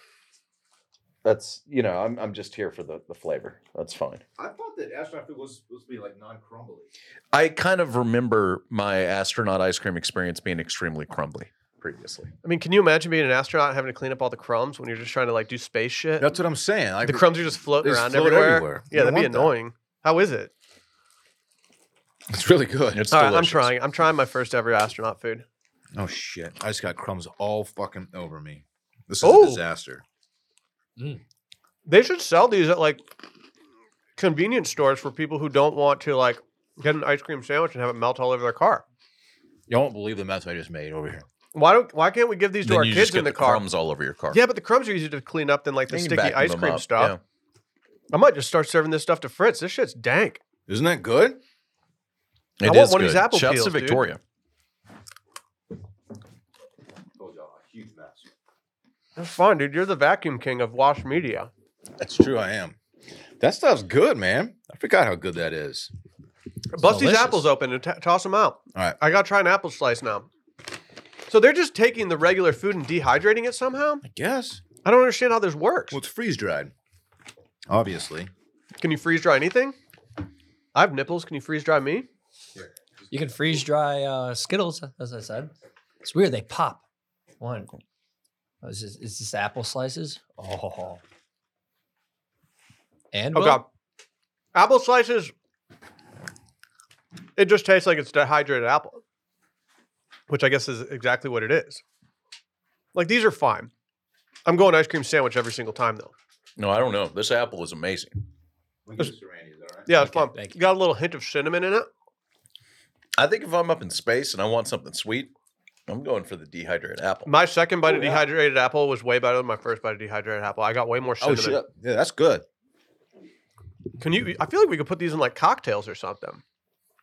That's you know I'm I'm just here for the the flavor. That's fine. I thought that astronaut food was supposed to be like non crumbly. I kind of remember my astronaut ice cream experience being extremely crumbly. previously. I mean, can you imagine being an astronaut and having to clean up all the crumbs when you're just trying to like do space shit? That's what I'm saying. Like the crumbs are just floating They just around float everywhere. everywhere. You Yeah, don't that'd be want that. annoying. How is it? It's really good. It's All right, I'm delicious. trying. I'm trying my first ever astronaut food. Oh shit! I just got crumbs all fucking over me. This is Oh. a disaster. They should sell these at like convenience stores for people who don't want to like get an ice cream sandwich and have it melt all over their car. You won't believe the mess I just made over here. Why don't? Why can't we give these to Then our you kids just get in the, the, car? crumbs all over your car. Yeah, but the crumbs are easier to clean up than like the Then you sticky vacuum ice them cream up. stuff. Yeah. I might just start serving this stuff to Fritz. This shit's dank. Isn't that good? I It want is one of these good. apple Shouts peels, to dude. Victoria. That's fine, dude. You're the vacuum king of wash media. That's true. I am. That stuff's good, man. I forgot how good that is. Bust these delicious. apples open and t- toss them out. All right. I gotta try an apple slice now. So they're just taking the regular food and dehydrating it somehow. I guess. I don't understand how this works. Well, it's freeze dried. Obviously. Can you freeze dry anything? I have nipples. Can you freeze dry me? You can freeze dry uh, Skittles, as I said. It's weird; they pop. One. Oh, is this, is this apple slices? Oh. And Oh Will? god, apple slices. It just tastes like it's dehydrated apple, which I guess is exactly what it is. Like these are fine. I'm going ice cream sandwich every single time though. No, I don't know. This apple is amazing. Yeah, it's Okay, fun. thank you. Got a little hint of cinnamon in it. I think if I'm up in space and I want something sweet, I'm going for the dehydrated apple. My second bite of Oh, yeah. dehydrated apple was way better than my first bite of dehydrated apple. I got way more Oh cinnamon. shit! Yeah, that's good. Can you? I feel like we could put these in like cocktails or something.